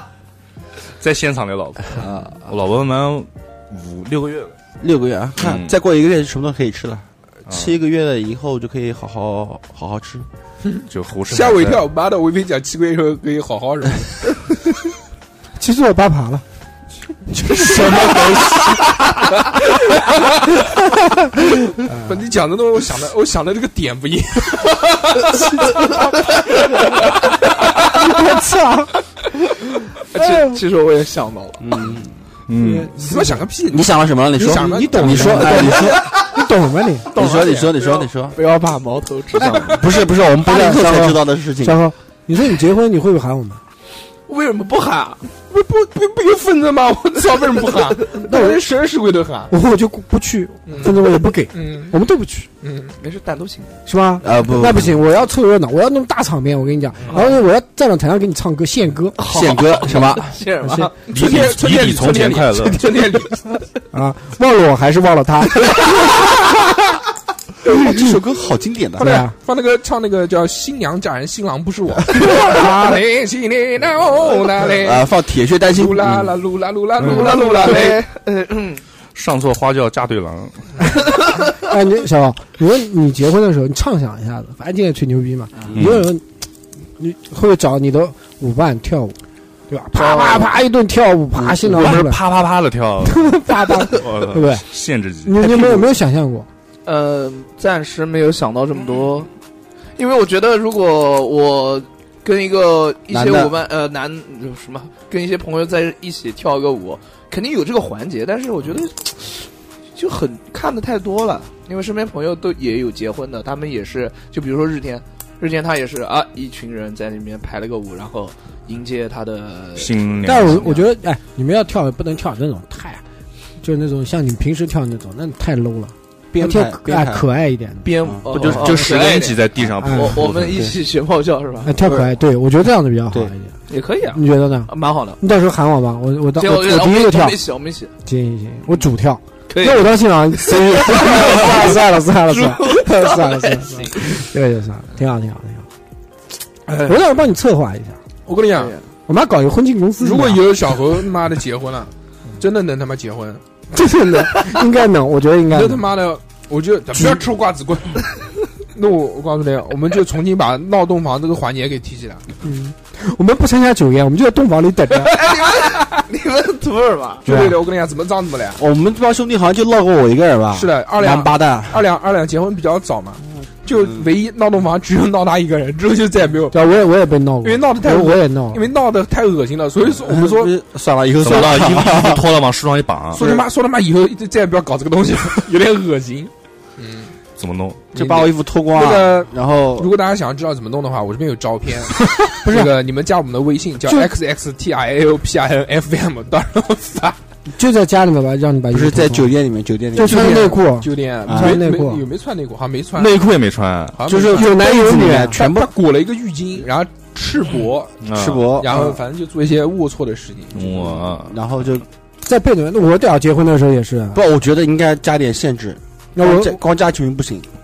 在现场的老婆啊，我老婆满五六个月了，六个月啊，看嗯再过一个月什么都可以吃了。啊七个月了以后就可以好好好好吃。就胡适吓我一跳！妈的，我以为讲七个月以后可以好好什么？其实我爸爬了， 不，你讲的东西，我想的，我想的这个点不一 样。我操！哎其其实我也想到了，嗯，嗯，你他妈想个屁！你想了什么？你你说，想了，你懂 你说，哎，你说，你懂吗你？你说，你说，你说，你说，不要把矛头指向我。不是不是，我们八零不后是才知道的事情。小何，你说你结婚你会不会喊我们？为什么不喊啊？不不不不有分的吗？我操，为什么不喊？那我连生日会都喊。我我就不去，嗯反正我也不给，嗯我们都不去，嗯， 没事，单独行。是吧？啊不，那不行，我要凑热闹，我要弄大场面。我跟你讲，然后我要站到台上给你唱歌献歌宪哥什么？谢谢谢谢吧。离嗯春你天春离天你里从前快乐，春天里啊！忘了我还是忘了他，哦 这首歌好经典的放对那啊个放那个唱那个叫《新娘嫁人，新郎不是 我》。 啦嘞， 新哦年到啦嘞，啊，放《铁血丹心噜》啦嗯啦噜啦噜啦噜噜啦啦噜噜啦啦嘞。嘞，嗯嗯，上错花轿嫁对郎，哎，你小王，你说你结婚的时候，你畅想一下子，反正今天吹牛逼嘛，你有人，你会不会找你的舞伴跳舞，对吧？啪啪啪一顿跳舞，啪新郎我出是来，啪啪啪的跳，啪啪，对我不对？限制级你你有没有有没有想 象过？呃，暂时没有想到这么多，因为我觉得如果我跟一个一些男的舞伴呃男什么，跟一些朋友在一起跳个舞，肯定有这个环节，但是我觉得就很看的太多了，因为身边朋友都也有结婚的，他们也是，就比如说日天，日天他也是啊，一群人在里面排了个舞，然后迎接他的新娘。但是我我觉得，哎，你们要跳不能跳那种太，就是那种像你平时跳那种，那太 low 了，编跳排编哎排可爱一点的，编，呃嗯不不就就十个人嗯挤在地上哎跑我我们一起学猫叫是吧哎？跳可爱，对我觉得这样子比较好对一点，也可以啊，你觉得呢？啊蛮好的。你到时候喊我吧，我我到结我果我第一个跳我们一，起，我们一起，行行行，我主跳。可以。那我当新郎随意，算了算了算了算了算了算了行算了，这个就算了，挺好挺好挺好。我让我帮你策划一下，我跟你讲对，我们要搞一个婚庆公司。如果有小猴他妈的结婚了，真的能他妈结婚， 这个能，应该能，我觉得应该那他能。妈的我就不要吃瓜子棍。那我我告诉你，我们就重新把闹洞房这个环节给提起来，嗯我们不参加酒宴，我们就在洞房里等着。你们图尔吧，就为了我跟你讲怎么脏怎么来。我们这帮兄弟好像就落过我一个人吧？是，的，二两王八蛋。二两二两结婚比较早嘛，就唯一闹洞房只有闹他一个人，之后就再也没有，对啊，我也我也被闹因过为，闹得太我我也闹因了。为闹得太恶心了，所以说我们说呃算了，以后怎么 了？算了。衣服衣服脱了往树上一绑，说他妈说他妈以后就再也不要搞这个东西了，有点恶心。怎么弄？就把我衣服脱光那了，个。然后如果大家想要知道怎么弄的话，我这边有照 片，不哦是那个你们加我们的微信叫就 x x t i a o p i n f m，到时候发就在家里面吧，让你把衣不服是在脱酒店里面，酒店里光就面穿内裤，酒店啊没穿内没裤有没穿内裤？好像没穿，内裤也没穿，啊好像就没是穿有男有女啊被子里面全部他他裹了一个浴巾，然后赤膊，赤啊。膊，然后反正就做一些龌龊的事情。嗯我然后就在被子。那我屌结婚的时候也是，啊不，我觉得应该加点限制，那光我加光加群不行，